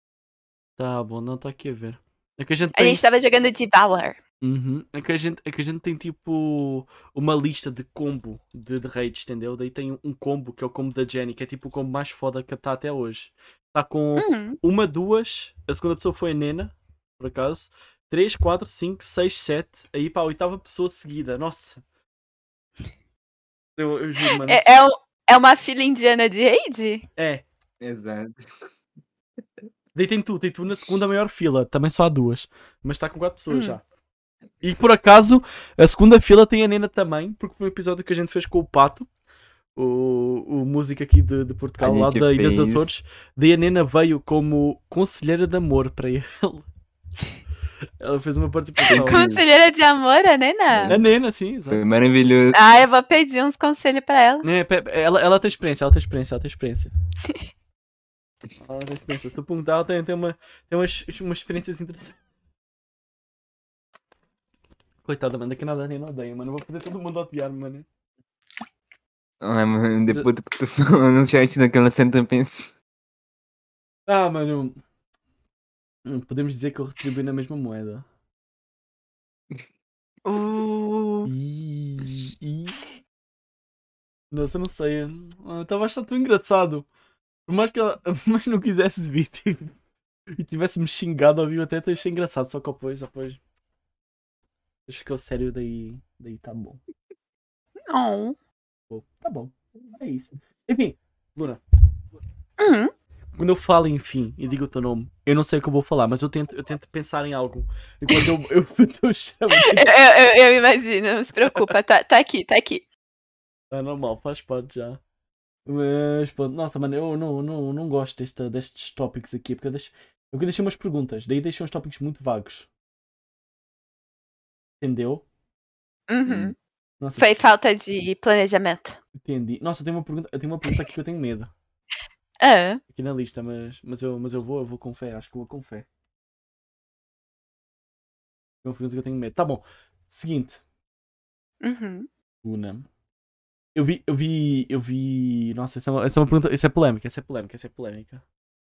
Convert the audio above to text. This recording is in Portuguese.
Tá bom, não tá aqui a ver. É que a gente A tem... gente tava jogando de Valor. Uhum. É, que a gente, é que a gente tem tipo uma lista de combo de, de raids, entendeu? Daí tem um combo que é o combo da Jenny, que é tipo o combo mais foda que está até hoje. Está com Hum, uma, duas, a segunda pessoa foi a Nena, por acaso. Três, quatro, cinco, seis, sete. Aí para a oitava pessoa seguida, nossa. Eu, eu juro, mano. assim, É, é, o- é uma filha indiana de raid? É. Exato. Daí tem tu, tem tu na segunda maior fila, também só há duas, mas está com quatro pessoas Hum. já. E por acaso, a segunda fila tem a Nena também, porque foi um episódio que a gente fez com o Pato, o, o músico aqui de, de Portugal, A lá gente da Ilha dos fez. Açores. Daí a Nena veio como conselheira de amor para ele. Ela fez uma participação. Hum. Conselheira de amor, a Nena? A Nena, sim, exato. Foi maravilhoso. Ah, eu vou pedir uns conselhos pra ela. É, pe- pe- ela, ela tem experiência, ela tem experiência, ela tem experiência. ela tem experiência. Se tu perguntar, ela tem, tem, uma, tem umas, umas experiências interessantes. Coitada, mano, daqui a nada nem odeia, mano. Vou poder todo mundo odiar, mano. Ah, mano, depois do que tu falou no chat daquela cena, eu pensei. Ah, mano. hum, Podemos dizer que eu retribuí na mesma moeda. Uh, Ih, ih. Nossa, eu não sei. Ah, Eu tava achando tão engraçado. Por mais que ela por mais que não quisesse vir tipo, e tivesse me xingado ao vivo, até até achei engraçado. Só que depois, depois. Acho que eu sério, daí, daí tá bom. não. Pô, Tá bom. É isso. Enfim, Luna, Hum, quando eu falo enfim e digo o teu nome, eu não sei o que eu vou falar, mas eu tento, eu tento pensar em algo. E quando eu, eu, eu chamo. eu, eu- eu- eu imagino, não se preocupa. Tá, tá aqui, tá aqui. É normal, faz parte já. Mas pronto, nossa, mano, eu não, não, não gosto desta, destes tópicos aqui, porque eu deixo, eu deixei umas perguntas, daí deixei uns tópicos muito vagos. Entendeu? Uhum. Nossa, Foi falta de planejamento. entendi. Nossa, eu tenho uma pergunta, eu tenho uma pergunta aqui que eu tenho medo, Ah, aqui na lista, mas, mas, eu, mas eu vou, eu vou com fé, acho que eu vou com fé. É uma pergunta que eu tenho medo. Tá bom, seguinte. uhum. Luna. Eu vi, eu vi, eu vi. Nossa, essa é uma, essa é uma pergunta. Isso é polêmica, isso é polêmica, isso é polêmica.